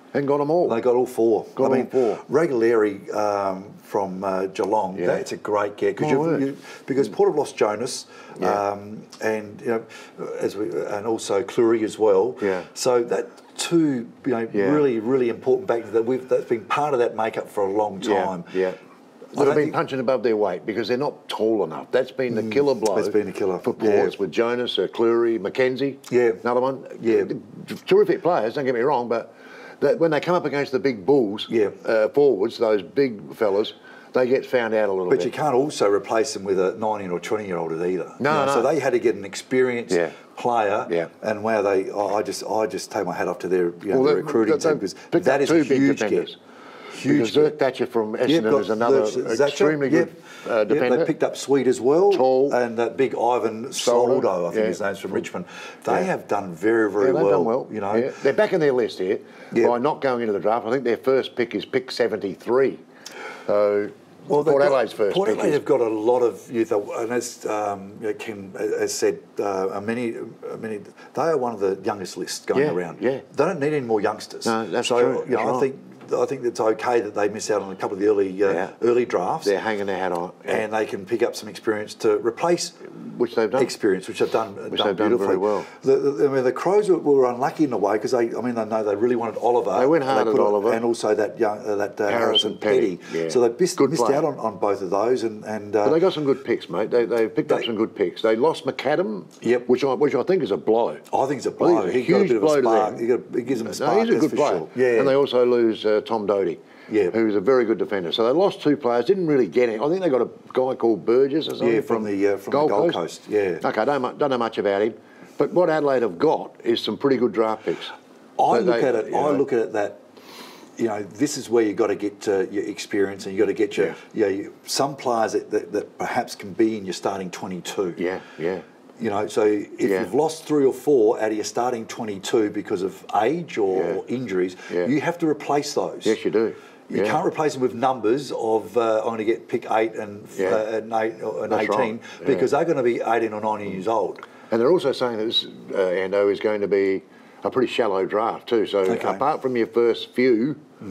And got them all. They got all four. Got I all mean, four. Ratugolea um, from uh, Geelong, Yeah. that's a great get because word. you, because Port have lost Jonas, Yeah. um, and you know, as we and also Clurey as well. Yeah. So that two, you know, Yeah. really really important back that we've that's been part of that makeup for a long time. yeah. I They've been punching above their weight because they're not tall enough. That's been the killer blow. that's been the killer, for yeah. Ports with Jonas, uh, Clurey, McKenzie. Yeah. another one. Yeah. terrific players. Don't get me wrong, but that, when they come up against the big bulls, Yeah. uh, forwards, those big fellas, they get found out a little But bit. But you can't also replace them with a 19 or 20 year old either. No, no. So they had to get an experienced Yeah. player. Yeah. And wow, they oh, I just I just take my hat off to their you know, Well, their recruiting team because that is a huge get. Because Huge get. Thatcher from Essendon is another Zerk- extremely yeah. good uh, Yeah, defender. they picked up Sweet as well. Tall. And that big Ivan Soldo, Soldo, I think yeah. his name's from Richmond. They Yeah. have done very, very Yeah, they've well. done well. You know. Yeah. They're back in their list here Yeah. by not going into the draft. I think their first pick is pick 73. So, Well, Port Adelaide's first Port pick Adelaide have got a lot of youth, and as um, you know, Ken has said, uh, many, many, they are one of the youngest lists going Yeah, around. yeah. They don't need any more youngsters. No, that's so, true, You know, I right. think I think it's okay that they miss out on a couple of the early uh, Yeah. early drafts, they're hanging their hat on. yeah, and they can pick up some experience to replace which they've done. experience, which they've done, Which done they've done beautifully. very well. The, the, I mean, the Crows were, were unlucky in a way because they, I mean, they know they really wanted Oliver. They went and hard at Oliver. and also that young, uh, that uh, Harrison Harrison Petty. Petty, yeah. So they missed, Good missed out on, on both of those, and and uh, But they got some good picks, mate. They, they picked up some good picks. They lost McAdam, Yep. which I, which I think is a blow. I think it's a blow. it's a He got a huge bit of a blow to them. He, got, he gives them a spark. No, he's a good player. Sure. Yeah. And they also lose uh, Tom Doedee, Yeah. who's a very good defender. So they lost two players, didn't really get any. I think they got a guy called Burgess or something Yeah, from the, uh, from the Gold Coast, yeah. Okay, don't, don't know much about him. But what Adelaide have got is some pretty good draft picks. I look they- at it. you I look at it that you know this is where you've got to get uh, your experience and you've got to get your Yeah. you know, some players that, that, that perhaps can be in your starting twenty two. Yeah, yeah. You know, so if Yeah. you've lost three or four out of your starting 22 because of age or Yeah. injuries, Yeah. you have to replace those. Yes, you do. You can't replace them with numbers of uh, I'm going to get pick eight and uh, and eight and That's right. eighteen Yeah. because they're going to be 18 or 19 years old. And they're also saying that this uh, Ando is going to be a pretty shallow draft too. So Okay. apart from your first few,